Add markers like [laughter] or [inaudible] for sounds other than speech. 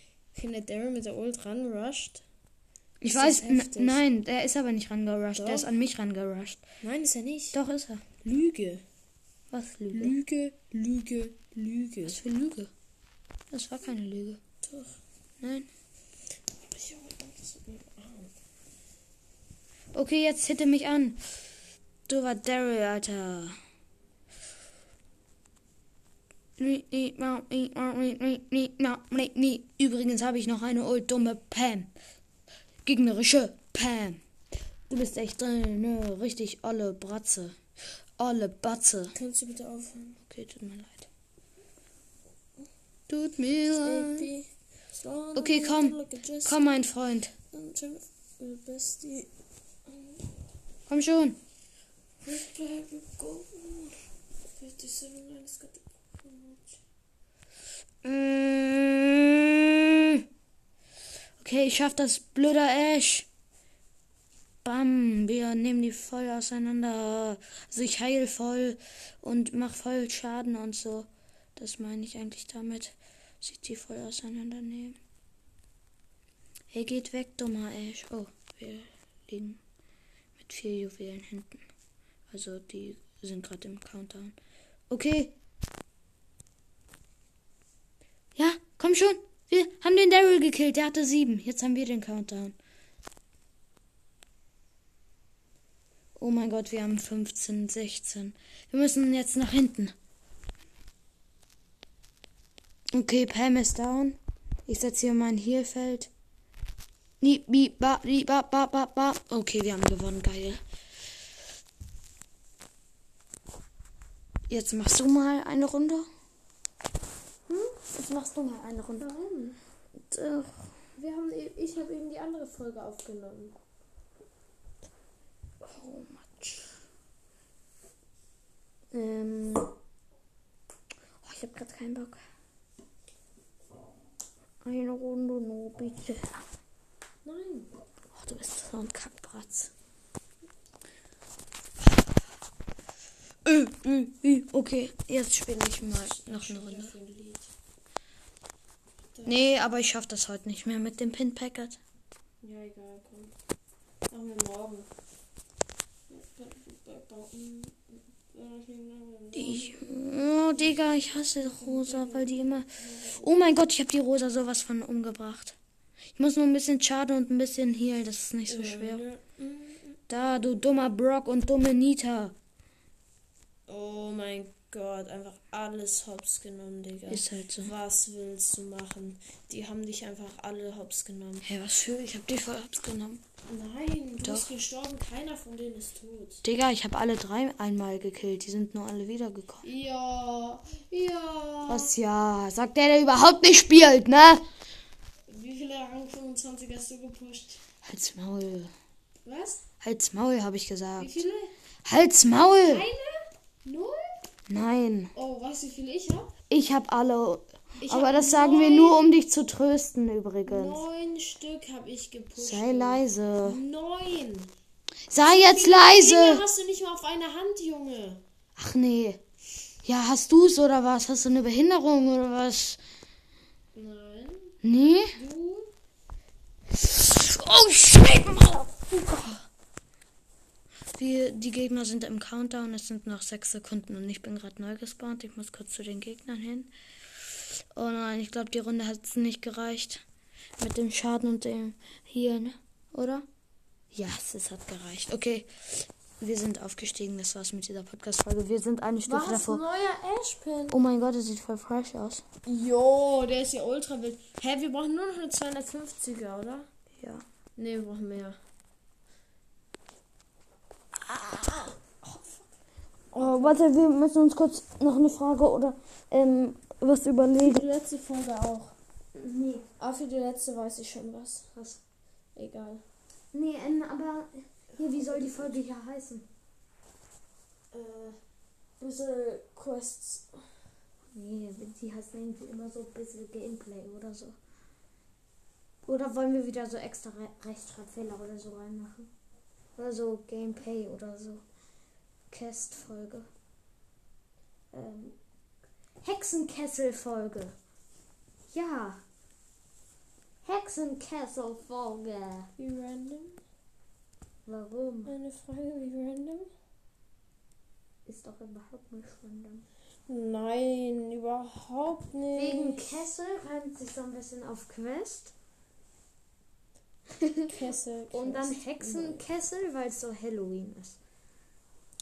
Wenn der Daryl mit der Ult ranrusht. Ich Das weiß, ist n- heftig. nein, der ist aber nicht rangerusht, der Doch. ist an mich rangerusht. Nein, ist er nicht. Doch ist er. Lüge. Was Lüge? Lüge, Lüge, Lüge. Was für Lüge? Das war keine Lüge. Doch. Nein. Ich hab gedacht, das ist mit dem Arm. Okay, jetzt hitte mich an. Du war Daryl, Alter. Übrigens habe ich noch eine old dumme Pam. Gegnerische Pam. Du bist echt drin, ne? Richtig olle Bratze. Olle Batze. Kannst du bitte aufhören? Okay, tut mir leid. Tut mir leid. Baby, slow Okay, down, komm. look at just- Komm, mein Freund. Ähm, Jennifer, Du bist die. Komm schon. Ich bleibe golden. 57 lines got the much. Mm. Okay, ich schaff das, blöder Ash. Bam, wir nehmen die voll auseinander. Also ich heil voll und mach voll Schaden und so. Das meine ich eigentlich damit, dass ich die voll auseinandernehmen. Hey, geht weg, dummer Ash. Oh, wir liegen mit vier Juwelen hinten. Also die sind gerade im Countdown. Okay, ja, komm schon. Wir haben den Daryl gekillt. Der hatte sieben. Jetzt haben wir den Countdown. Oh mein Gott, wir haben 15, 16. Wir müssen jetzt nach hinten. Okay, Pam ist down. Ich setze hier mein Heelfeld. Ni, bi, ba, li, ba, ba, ba, ba. Okay, wir haben gewonnen. Geil. Jetzt machst du mal eine Runde. Hm? Jetzt machst du mal eine Runde. Warum? Doch. Wir haben, e- ich habe eben die andere Folge aufgenommen. Oh, Matsch. Ähm. Oh, ich hab grad keinen Bock. Eine Runde nur, bitte. Nein. Oh, du bist so ein Kackbratz. Äh, äh, äh. Okay, jetzt spiele ich mal noch eine Runde. Für ein Lied. Nee, aber ich schaff das heute nicht mehr mit dem Pin Packard. Ja, egal, komm. Machen wir morgen. Ich, oh, Digga, ich hasse Rosa, weil die immer. Oh mein Gott, ich habe die Rosa sowas von umgebracht. Ich muss nur ein bisschen Schade und ein bisschen Heal, das ist nicht so schwer. Da, du dummer Brock und dumme Nita. Oh mein Gott, einfach alles hops genommen, Digga. Ist halt so. Was willst du machen? Die haben dich einfach alle hops genommen. Hey, was für? Ich hab die voll abgenommen. Nein, du Doch. bist gestorben. Keiner von denen ist tot. Digga, ich habe alle drei einmal gekillt. Die sind nur alle wiedergekommen. Ja, ja. Was ja? Sagt der, der überhaupt nicht spielt, ne? Wie viele Rang 25 hast du gepusht? Halt's Maul. Was? Halt's Maul, habe ich Wie gesagt. viele? Halt's Maul! Eine? Null? Nein. Oh, weißt du, wie viele ich habe? Ich hab alle. Ich aber hab das sagen wir neun- nur, um dich zu trösten übrigens. Neun Stück habe ich gepusht. Sei leise. Neun. Sei jetzt Finger leise. hast du nicht mal auf einer Hand, Junge. Ach nee. Ja, hast du's oder was? Hast du eine Behinderung oder was? Nein. Nee? Du? Oh shit! Mann. Wir, die Gegner sind im Countdown, es sind noch sechs Sekunden und ich bin gerade neu gespawnt. Ich muss kurz zu den Gegnern hin. Oh nein, ich glaube, die Runde hat es nicht gereicht. Mit dem Schaden und dem hier, ne? oder? Ja, es- es hat gereicht. Okay, wir sind aufgestiegen. Das war's mit dieser Podcast-Folge. Wir sind eine Stufe davor. Neuer Ashpin. Oh mein Gott, es sieht voll fresh aus. Jo, der ist ja ultra wild. Hä, wir brauchen nur noch eine 250er, oder? Ja. Ne, wir brauchen mehr. Ah. Oh, warte, wir müssen uns kurz noch eine Frage oder ähm, was überlegen. Die letzte Folge auch. Nee. Aber für die letzte weiß ich schon was. Was? Egal. Nee, ähm, aber hier, wie soll die Folge hier heißen? Äh, Bissel Quests. Nee, die heißt irgendwie immer so ein bisschen Gameplay oder so. Oder wollen wir wieder so extra Re Rechtschreibfehler oder so reinmachen? Oder so Gameplay oder so. Cast-Folge. Ähm, Hexenkessel-Folge. Ja. Hexenkessel-Folge. Wie random? Warum? Eine Frage, wie random? Ist doch überhaupt nicht random. Nein, überhaupt nicht. Wegen Kessel reimt sich so ein bisschen auf [laughs] Quest. Kessel. Und dann Kessel. Hexenkessel, weil es so Halloween ist.